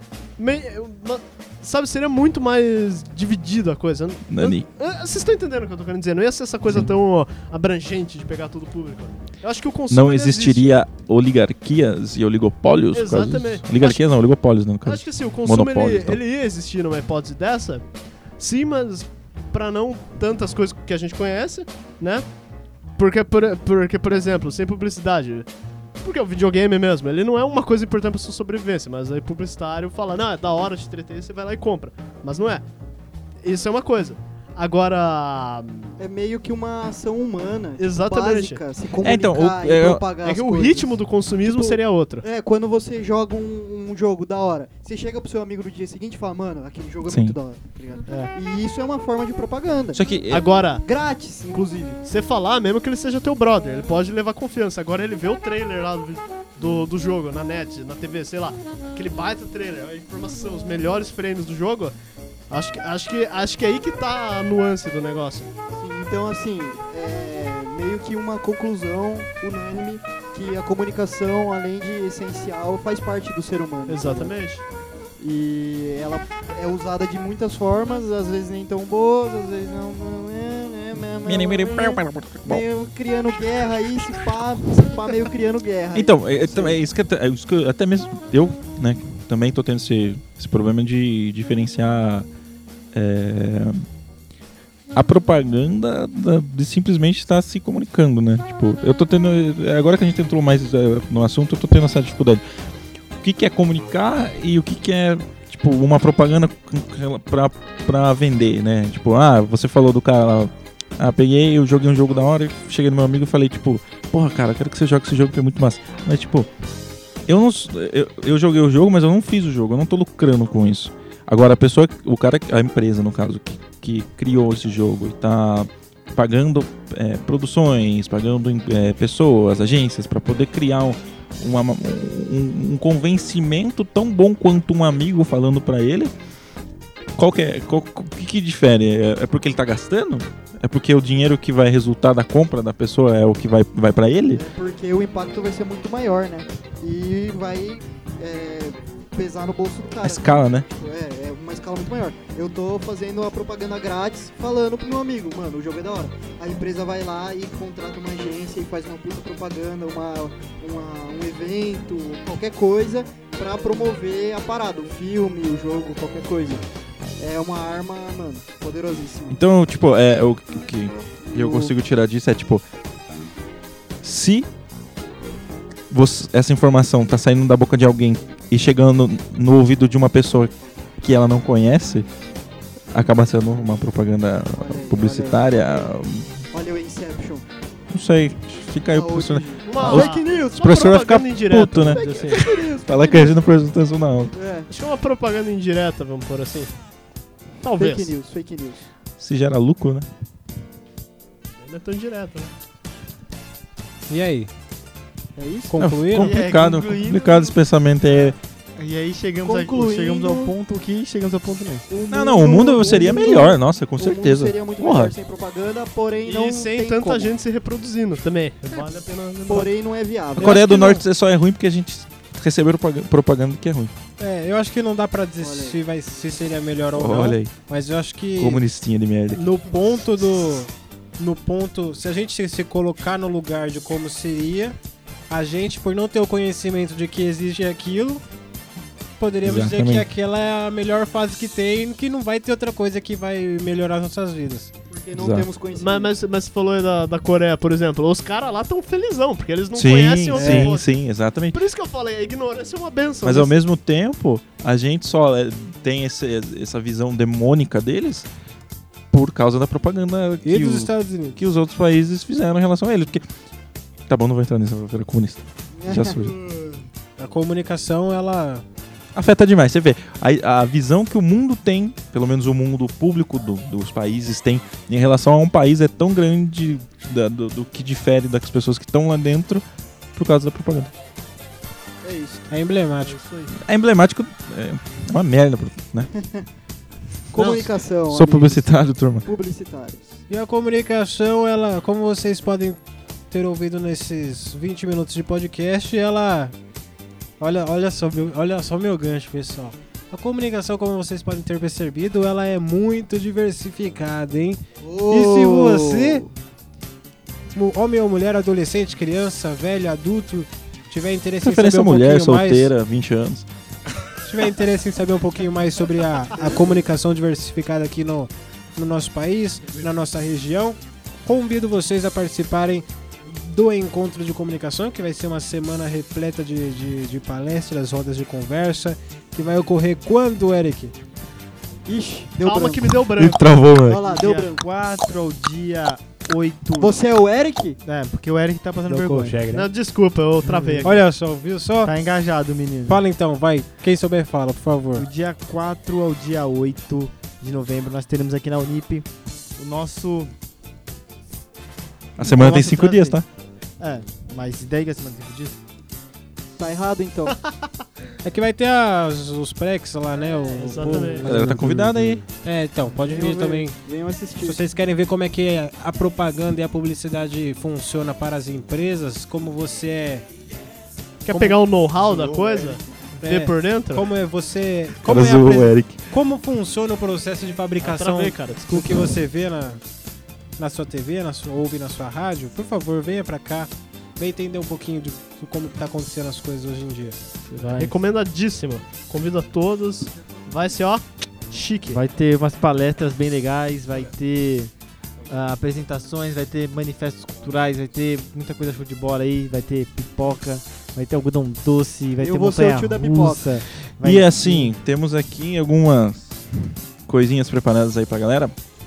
me- uma- sabe, seria muito mais dividida a coisa. Nani. Eu- eu- Vocês estão entendendo o que eu tô querendo dizer? Não ia ser essa coisa tão ah, abrangente de pegar todo o público. Eu acho que o consumo. Não ele existe. existiria oligarquias e oligopólios? por causa disso? Exatamente. Oligarquias não, oligopólios, não. Eu Caso. Acho que assim, o consumo ele, Monopólio, então. ele ia existir numa hipótese dessa. Sim, mas pra não tantas coisas que a gente conhece, né? Porque, por, porque, por exemplo, sem publicidade. Porque é o videogame mesmo, ele não é uma coisa importante pra sua sobrevivência, mas aí publicitário fala, não, é da hora de treter, você vai lá e compra. Mas não é. Isso é uma coisa. Agora. É meio que uma ação humana. tipo, Exatamente. Básica, se É, então, comunicar o- e é, propagar É que as o coisas. ritmo do consumismo Tipo, seria outro. É, quando você joga um, um jogo da hora, você chega pro seu amigo no dia seguinte e fala, mano, aquele jogo é Sim. muito da hora, tá ligado? E isso é uma forma de propaganda. Só que Agora, Grátis, inclusive. você falar, mesmo que ele seja teu brother, ele pode levar confiança. Agora ele vê o trailer lá do, do, do jogo, na net, na TV, sei lá. Aquele baita trailer, a informação, os melhores frames do jogo. Acho que, acho, que, acho que é aí que tá a nuance do negócio. Sim, então, assim, é meio que uma conclusão unânime que a comunicação, além de essencial, faz parte do ser humano. Exatamente. E ela é usada de muitas formas, às vezes nem tão boas, às vezes não. não é, Mini, mini, é, é, Bom. Meio criando guerra aí, se pá, se pá meio criando guerra. aí. Então, é, é, também, é isso que, é isso que eu- até mesmo eu, né, também tô tendo esse, esse problema de diferenciar é, a propaganda da- de simplesmente estar se comunicando, né? Tipo, eu tô tendo. é, Agora que a gente entrou mais é, no assunto, eu tô tendo essa dificuldade. O que, que é comunicar e o que, que é, tipo, uma propaganda com- pra, pra vender, né? Tipo, ah, você falou do cara lá. Ah, peguei, eu joguei um jogo da hora, cheguei no meu amigo e falei, tipo, porra, cara, eu quero que você jogue esse jogo que é muito massa. Mas, tipo, eu não. s- Eu, eu joguei o jogo, mas eu não fiz o jogo, eu não tô lucrando com isso. Agora, a pessoa. O cara. A empresa, no caso, que, que criou esse jogo e tá pagando é, produções, pagando é, pessoas, agências, pra poder criar um, uma- um, um convencimento tão bom quanto um amigo falando pra ele. Qual que é. qual- o que, que difere? É, é porque ele tá gastando? É porque o dinheiro que vai resultar da compra da pessoa é o que vai, vai para ele? É Porque o impacto vai ser muito maior, né? E vai é, pesar no bolso do A cara. escala, né? Tipo, É, é uma escala muito maior. Eu tô fazendo a propaganda grátis, falando pro meu amigo, mano, o jogo é da hora. A empresa vai lá e contrata uma agência e faz uma puta propaganda, uma, uma- um evento, qualquer coisa, pra promover a parada, o filme, o jogo, qualquer coisa. É uma arma, mano, poderosíssima. Então, tipo, é o que eu consigo tirar disso é tipo se você- essa informação tá saindo da boca de alguém e chegando no ouvido de uma pessoa que ela não conhece, acaba sendo uma propaganda Olha aí, publicitária, Olha o Inception. Tá não sei, fica aí o A professor. origem. Uma, Os- fake news, é Os professores vão ficar puto, né? assim. Falar que a gente não apresentou isso não. É, Acho que é uma propaganda indireta, vamos por assim. fake Talvez. news, fake news. Se gera lucro, né? Não é tão indireta, né? E aí? É isso? É Concluíram? complicado, É, concluindo- complicado esse pensamento aí. E aí chegamos, a- Concluindo- chegamos ao ponto que chegamos ao ponto mesmo. O Não, não, o mundo seria mundo- melhor, nossa, com o mundo certeza. seria muito Porra. melhor sem propaganda, porém não E sem tem tanta como. gente se reproduzindo também. Vale a pena lembrar. Porém não é A viável. Coreia do que não. Norte só é ruim porque a gente recebeu propaga- propaganda que é ruim. É, eu acho que não dá pra dizer Olha aí. se, vai, se seria melhor ou não. Olha aí, Mas eu acho que comunistinha de merda. no ponto do. No ponto. Se a gente se colocar no lugar de como seria, a gente, por não ter o conhecimento de que existe aquilo, poderíamos dizer que Exatamente. aquela é a melhor fase que tem, que não vai ter outra coisa que vai melhorar nossas vidas. Porque não Exato. temos Mas, conhecimento. mas, mas você falou aí da, da Coreia, por exemplo. Os caras lá tão felizão, porque eles não Sim, conhecem outra sim, coisa. sim, exatamente. Por isso que eu falei, a ignorância é uma benção. Mas ao mesmo tempo, a gente só é, tem esse- essa visão demônica deles por causa da propaganda E que, dos o- Estados Unidos. que os outros países fizeram em relação a eles. Porque... Tá bom, não vou entrar nisso, era comunista. Já surgiu. A comunicação, ela. Afeta demais, você vê. A, a visão que o mundo tem, pelo menos o mundo público do- dos países tem, em relação a um país é tão grande da- do, do que difere das pessoas que estão lá dentro por causa da propaganda. É isso. É É emblemático. isso aí. É emblemático, é uma merda, né? Comunicação. Sou amigos. publicitário, turma. Publicitários. E a comunicação, ela, como vocês podem ter ouvido nesses 20 minutos de podcast, ela. Olha, olha, só, meu, olha só meu gancho, pessoal. A comunicação, como vocês podem ter percebido, ela é muito diversificada, hein? se você- Mu- Homem ou mulher, adolescente, criança, velho, adulto, tiver interesse em saber Preferência um mulher, pouquinho mais- solteira, 20 anos. Se tiver interesse em saber um pouquinho mais sobre a, a comunicação diversificada aqui no, no nosso país, na nossa região, convido vocês a participarem do Encontro de Comunicação, que vai ser uma semana repleta de, de, de palestras, rodas de conversa, que vai ocorrer quando, Eric? Ixi, deu Calma branco. que me é. deu branco. Ih, travou, Olha moleque. lá, deu Dia branco. 4 ou dia 8. Você é o Eric? É, porque o Eric tá passando Não vergonha. consegue, né? Não, desculpa, eu travei aqui. Olha só, viu só? Tá engajado, menino. Fala então, vai. Quem souber, fala, por Do favor. dia 4 ao dia 8 de novembro, nós teremos aqui na Unip o nosso. A semana tem Nossa, né, 5 dias, tá? É, mas ideia que a semana tem disso? Tá errado então. É que vai ter as- os prex lá, né? O, exatamente. A galera tá convidada aí. o- é, então, pode vir também. Venham assistir. Se vocês querem ver como é que a propaganda e a publicidade funciona para as empresas, como você é, Quer Como- pegar o know-how da coisa? Ver é, por dentro? como é você, como, é a zoou o pre- Eric. como funciona o processo de Eu fabricação travei, cara. Desculpa. do que você vê na, na sua TV, na sua, ouve na sua rádio. Por favor, venha para cá, venha entender um pouquinho de como está acontecendo as coisas hoje em dia. Vai. Recomendadíssimo. Convido a todos. Vai ser, ó, chique. vai ter umas palestras bem legais, vai ter ah, apresentações, vai ter manifestos culturais, vai ter muita coisa show de bola aí, vai ter pipoca, vai ter algodão doce, vai Eu ter vou ser o montanha tio da russa. vai- E assim, temos aqui algumas coisinhas preparadas aí pra galera.